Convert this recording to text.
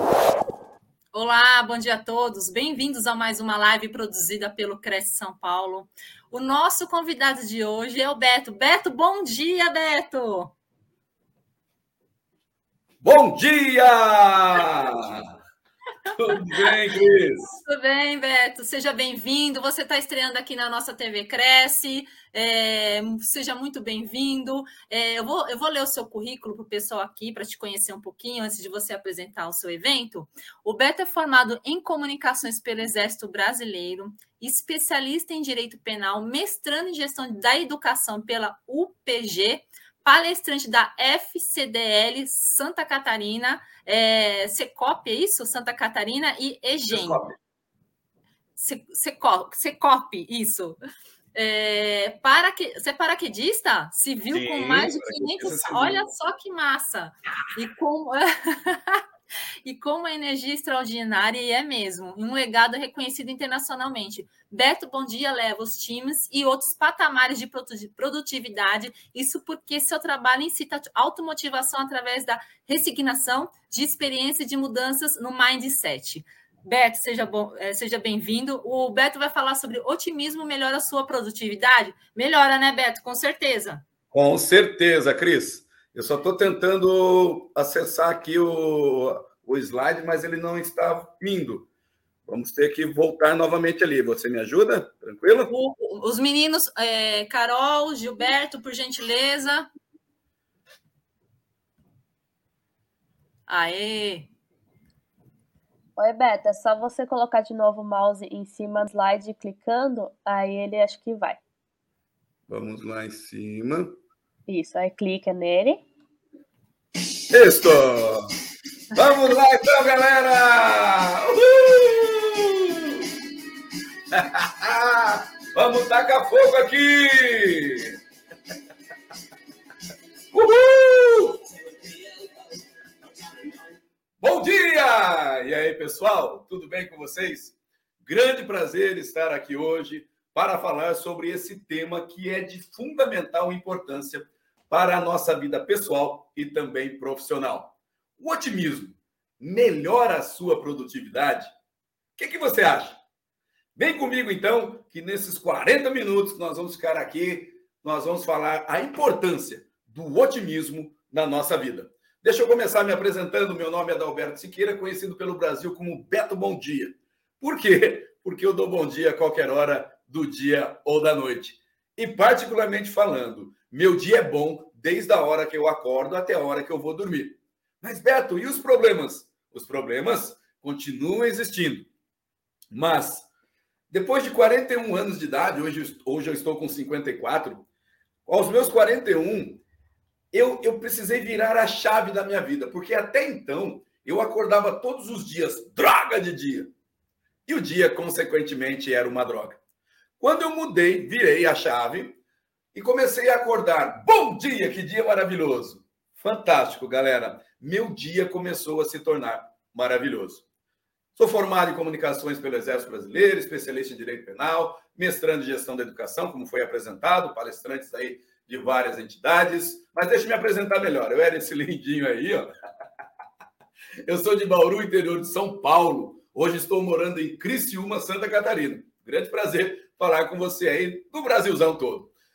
Olá, bom dia a todos. Bem-vindos a mais uma live produzida pelo Cresce São Paulo. O nosso convidado de hoje é o Beto. Beto, bom dia, Beto! Bom dia! Tudo bem, Cris? Tudo bem, Beto. Seja bem-vindo. Você está estreando aqui na nossa TV Cresce. É, seja muito bem-vindo. É, eu, vou, eu vou ler o seu currículo para o pessoal aqui, para te conhecer um pouquinho, antes de você apresentar o seu evento. O Beto é formado em comunicações pelo Exército Brasileiro, especialista em direito penal, mestrando em gestão da educação pela UPG palestrante da FCDL Santa Catarina, é, Secop, é isso? Santa Catarina e EGEM. Secop, Secop, isso. É, para que, você é paraquedista? Civil Sim, com mais de 500. Olha só que massa! E com. e como a energia extraordinária, e é mesmo, um legado reconhecido internacionalmente. Beto Bom Dia leva os times e outros patamares de produtividade, isso porque seu trabalho incita automotivação através da resignação de experiência de mudanças no mindset. Beto, seja, eh, seja bem-vindo. O Beto vai falar sobre otimismo melhora a sua produtividade? Melhora, né, Beto? Com certeza. Com certeza, Cris. Eu só estou tentando acessar aqui o, o slide, mas ele não está indo. Vamos ter que voltar novamente ali. Você me ajuda? Tranquilo? O, os meninos, é, Carol, Gilberto, por gentileza. Aê! Oi, Beto, é só você colocar de novo o mouse em cima do slide clicando, aí ele acho que vai. Vamos lá em cima. Isso, aí clica nele. Isso! Vamos lá então, galera! Uhul! Vamos tacar fogo aqui! Uhul! Bom dia! E aí, pessoal? Tudo bem com vocês? Grande prazer estar aqui hoje para falar sobre esse tema que é de fundamental importância para a nossa vida pessoal e também profissional. O otimismo melhora a sua produtividade? O que, que você acha? Vem comigo, então, que nesses 40 minutos que nós vamos ficar aqui, nós vamos falar a importância do otimismo na nossa vida. Deixa eu começar me apresentando. Meu nome é Adalberto Siqueira, conhecido pelo Brasil como Beto Bom Dia. Por quê? Porque eu dou bom dia a qualquer hora do dia ou da noite. E, particularmente falando, meu dia é bom desde a hora que eu acordo até a hora que eu vou dormir. Mas, Beto, e os problemas? Os problemas continuam existindo. Mas, depois de 41 anos de idade, hoje, hoje eu estou com 54, aos meus 41, eu, eu precisei virar a chave da minha vida, porque até então eu acordava todos os dias, droga de dia. E o dia, consequentemente, era uma droga. Quando eu mudei, virei a chave e comecei a acordar. Bom dia, que dia maravilhoso! Fantástico, galera meu dia começou a se tornar maravilhoso. Sou formado em comunicações pelo Exército Brasileiro, especialista em direito penal, mestrando em gestão da educação, como foi apresentado, palestrantes aí de várias entidades. Mas deixa eu me apresentar melhor. Eu era esse lindinho aí, ó. Eu sou de Bauru, interior de São Paulo. Hoje estou morando em Criciúma, Santa Catarina. Grande prazer falar com você aí do Brasilzão todo.